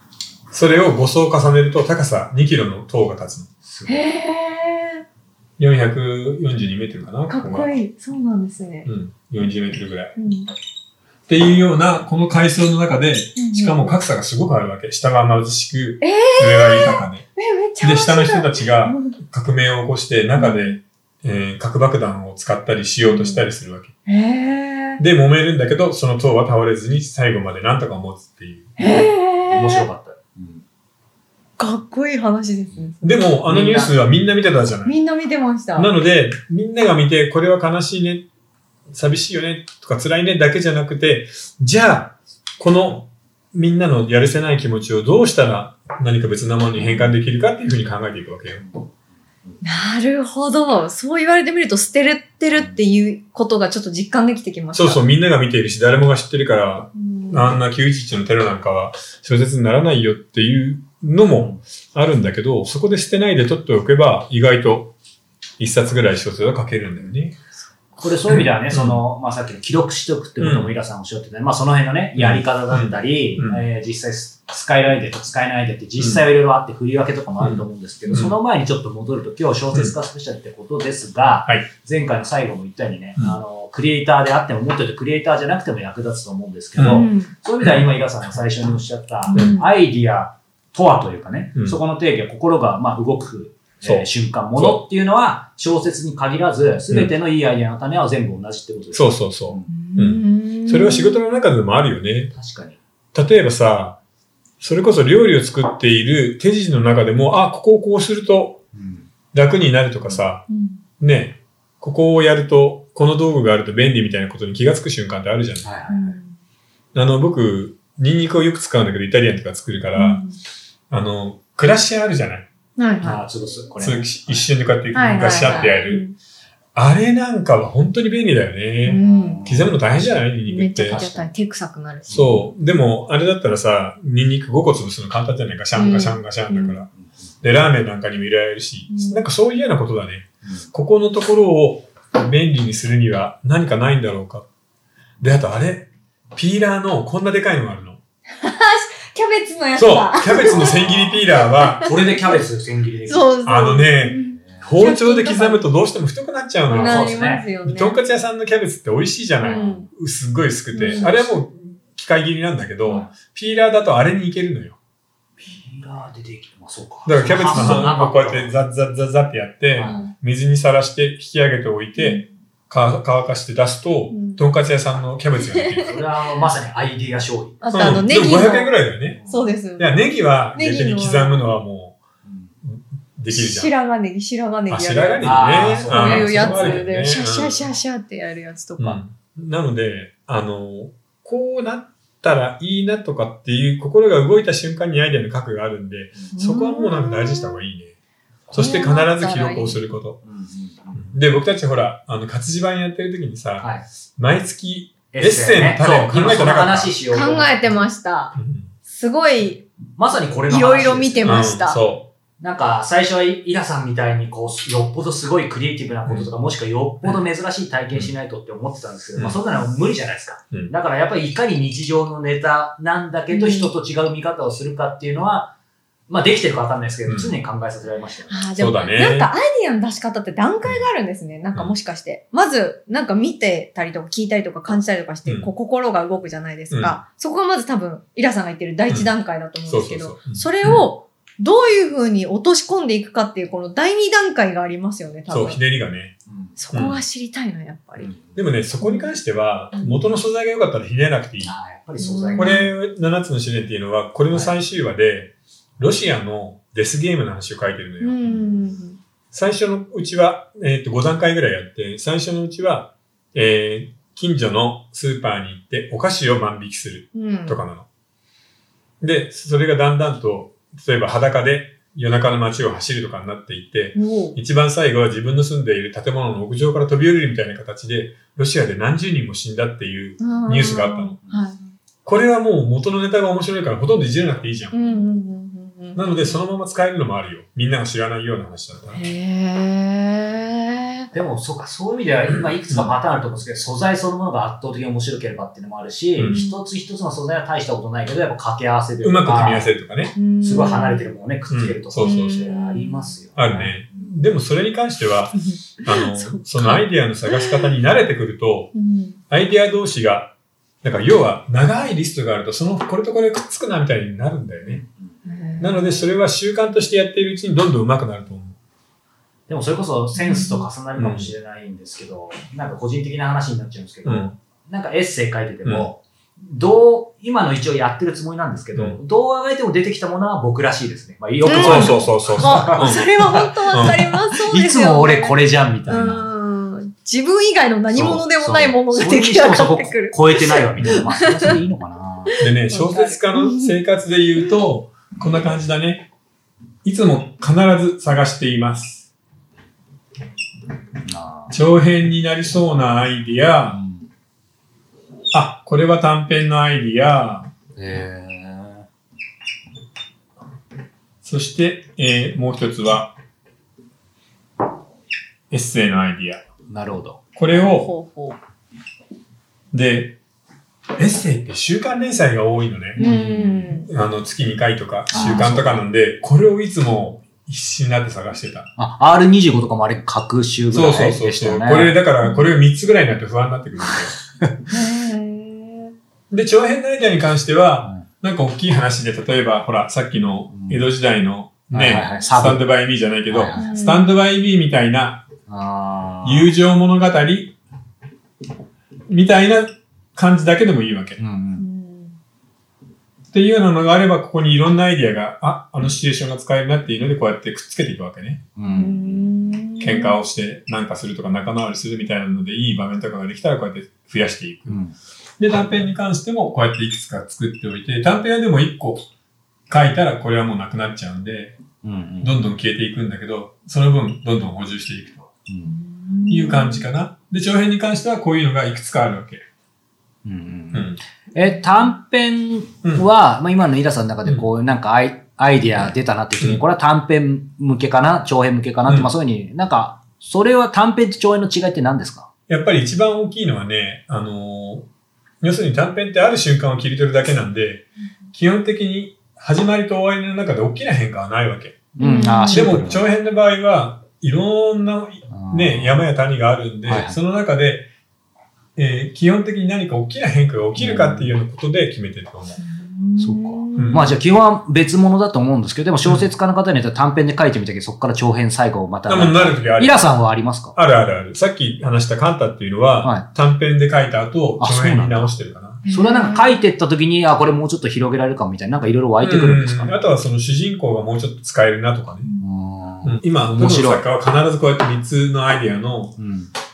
それを5層重ねると高さ2キロの塔が立つすごいへえ。の。442メートルかなかっこいい。そうなんですね。うん。40メートルぐらい。うん。っていうような、この階層の中で、しかも格差がすごくあるわけ。下は貧しく、えー上は豊かで。で、下の人たちがうん革命を起こして、中で、えー核爆弾を使ったりしようとしたりするわけ。へえ。で、揉めるんだけど、その塔は倒れずに最後までなんとか持つっていう。へえ。面白かった。うんかっこいい話ですね。でも、あのニュースはみんな見てたじゃない。みんな見てました。なので、みんなが見て、これは悲しいね、寂しいよね、とか辛いねだけじゃなくて、じゃあ、このみんなのやるせない気持ちをどうしたら何か別なものに変換できるかっていうふうに考えていくわけよ。なるほど。そう言われてみると、捨てれてるっていうことがちょっと実感できてきました。そうそう、みんなが見ているし、誰もが知ってるから、うん。あんな911のテロなんかは小説にならないよっていうのもあるんだけど、そこで捨てないで取っておけば、意外と一冊ぐらい小説は書けるんだよね。これそういう意味ではね、その、まあさっきの記録しておくってこともイラさんおっしゃってたね、まあその辺のね、やり方だったり、うん。えー実際ス使えるアイデアと使えないアイデアって実際はいろいろあって振り分けとかもあると思うんですけど、うん。その前にちょっと戻ると今日小説家スペシャルってことですが、はい。前回の最後も言ったようにね、うん。あの、クリエイターであっても、もっと言うとクリエイターじゃなくても役立つと思うんですけど、うん。そういう意味では今、イラさんが最初におっしゃった、うん。アイディアとはというかね、うん。そこの定義は心がまあ動く、えー瞬間、ものっていうのは小説に限らず、すべてのいいアイデアの種は全部同じってことですそうそうそうんそれは仕事の中でもあるよね。確かに。例えばさ、それこそ料理を作っている手筋の中でも、あ、ここをこうするとうん楽になるとかさ、うんね、ここをやると、この道具があると便利みたいなことに気がつく瞬間ってあるじゃん。はいはい。あの、僕、ニンニクをよく使うんだけど、イタリアンとか作るから、あの、クラッシャーあるじゃない。はいあはあ、潰す。これ。そう一瞬でこうやってい。はいはいはい。ガシャってやる。あれなんかは本当に便利だようね。ん。刻むの大変じゃない？ニンめっニクって。ちゃくちゃ。手臭くなるし。そう。でも、あれだったらさ、ニンニク5個潰すの簡単じゃないガシャンガシャンガシャンだから。で、ラーメンなんかにも入れられるし、うんなんかそういうようなことだね。ここのところを便利にするには何かないんだろうか。で、あとあれ、ピーラーのこんなでかいのがあるの。キャベツのやつそうだ。、キャベツの千切りピーラーは、これでキャベツ千切りできる。そうそう。あのねうん包丁で刻むとどうしても太くなっちゃうのよ。なりますよね。とんかつ屋さんのキャベツって美味しいじゃない、うんすっごい薄くて。うんあれはもう機械切りなんだけど、うんピーラーだとあれにいけるのよ。ピーラーでできる。まあそうか。だからキャベツの半半分こうやってザッザッザッザッってやって、うん水にさらして引き上げておいて、か乾かして出すと、うんとんかつ屋さんのキャベツができる。それはあのまさにアイディア勝利。あとあの、うんネギでも500円ぐの。らいだよね。そうですい。や、ネギは逆にネギの刻むのはもうできるじゃん。白髪ネギ、白髪ネギあ、やる白髪ネギね。そうこういうやつで、シャシャシャシャってやるやつとか。うんなので、あの、こうなったらいいなとかっていう心が動いた瞬間にアイデアの核があるんで、そこはもうなんか大事にした方がいいね。そして必ず記録をすること。で、僕たちほら、あの、活字版やってる時にさ、はい。毎月、エッセイの種を考えてなかった。そう今その話しようと思考えてました。うん。すごい、まさにこれの話いろいろ見てました。うんそなんか、最初はイラさんみたいに、こう、よっぽどすごいクリエイティブなこととか、もしくはよっぽど珍しい体験しないとって思ってたんですけど、うん。まあ、そんなの無理じゃないですか。うん。だからやっぱりいかに日常のネタなんだけど、うん。人と違う見方をするかっていうのは、まあ、できてるかわかんないですけど、うん常に考えさせられましたよね。あーでもそうだねなんかアイディアの出し方って段階があるんですね。なんかもしかして。まず、なんか見てたりとか聞いたりとか感じたりとかして、うんこう心が動くじゃないですか。そこがまず多分、イラさんが言ってる第一段階だとう。思うんですけど、それをどういう風に落とし込んでいくかっていう、この第二段階がありますよね、多そう、分。ひねりがね。そこが知りたいの、やっぱり。でもね、そこに関してはうん、元の素材が良かったらひねらなくていい。ああ、やっぱり素材こが。れ、7つの試練っていうのは、これの最終話で、ロシアのデスゲームの話を書いてるのうよ。ん。最初のうちは、えっ、と、5段階ぐらいやって、最初のうちは、えー、近所のスーパーに行ってお菓子を万引きするうん。とかなの。で、それがだんだんと、例えば裸で夜中の街を走るとかになっていって、一番最後は自分の住んでいる建物の屋上から飛び降りるみたいな形で、ロシアで何十人も死んだっていう、ニュースがあったのはい。これはもう元のネタが面白いからほとんどいじらなくていいじゃんう。んうんうんうんうん。なので、そのまま使えるのもあるよ。みんなが知らないような話だったら。へー。でも、そうか、そういう意味では、今いくつかパターンあると思うんですけど、素材そのものが圧倒的に面白ければっていうのもあるし、うん一つ一つの素材は大したことないけど、やっぱ掛け合わせでうまく組み合わせるとかね。すごい離れてる。るものをね、くっつけるとか、うんそうそうそうありますよ、あるね。でもそれに関しては、あの、そそのアイディアの探し方に慣れてくると、うん。アイディア同士が、なんか要は長いリストがあると、そのこれとこれくっつくなみたいになるんだよね。なのでそれは習慣としてやっているうちにどんどん上手くなると思う。でもそれこそセンスと重なるかもしれないんですけど、なんか個人的な話になっちゃうんですけど、うんなんかエッセイ書いてても、どう、今の一応やってるつもりなんですけど、うんどうあがいても出てきたものは僕らしいですね。まあ、よくうんもそうそうそうそう。あ、それは本当わかります。いつ。も俺これじゃんみたいな。うん。自分以外の何者でもないものが出来上がってくる。超えてないわみたいな。まあ、それはそれでいいのかな。でね、小説家の生活で言うと、こんな感じだね。いつも必ず探しています。あ長編になりそうなアイディーア、あ、これは短編のアイディア、へそして、えーもう一つは、エッセイのアイディア。ーなるほど。これを、ほうほで、エッセイって週刊連載が多いのう。ね。うん。あの、月2回とか、週間とかなんで、これをいつも必死になって探してた。あ、R25 とかもあれ、各週ぐらいそうそうそうそう。でしたよね。これ、だから、これが3つぐらいになって不安になってくるんで。で、長編のアイデアに関しては、うんなんか大きい話で、例えば、ほら、さっきの江戸時代のねスタンドバイミーじゃないけどスタンドバイミーみたいな友情物語みたいな感じだけでもいいわけ。うんう。うんんっていうようなのがあれば、ここにいろんなアイディアが、あ、あのシチュエーションが使えるなっていうので、こうやってくっつけていくわけね。う。うんん喧嘩をしてなんかするとか仲直りするみたいなので、いい場面とかができたらこうやって増やしていく。うん。で、短編に関してもこうやっていくつか作っておいて、短編はでも1個書いたらこれはもうなくなっちゃうんで、うんうん。どんどん消えていくんだけど、その分どんどん補充していくとうんいう感じかな。で、長編に関してはこういうのがいくつかあるわけ。うんううん。ん。え、短編は、まあ今のイラさんの中でこう、なんかアイアイディア出たなっていう時に、これは短編向けかな？長編向けかな？って、うん。まあそういうふうに、なんか、それは短編と長編の違いって何ですか？やっぱり一番大きいのはね、あのー要するに短編ってある瞬間を切り取るだけなんで、基本的に始まりと終わりの中で大きな変化はないわけ。うん、あでも長編の場合はいろんなね、山や谷があるんで、はいはい。その中で、えー基本的に何か大きな変化が起きるかっていうようなことで決めてると思う。そうかうんまあじゃあ基本は別物だと思うんですけど、でも小説家の方によっては短編で書いてみたけど、そこから長編最後また。でもなるときある。イラさんはありますか？あるあるある。さっき話したカンタっていうのは、は短編で書いた後、あ長編に直してるかな。それはなんか書いてった時に、あ、これもうちょっと広げられるかもみたいな、なんかいろいろ湧いてくるんですかね。うんあとはその主人公がもうちょっと使えるなとかね。うんうん今、面白い作家は必ずこうやって3つのアイディアのうん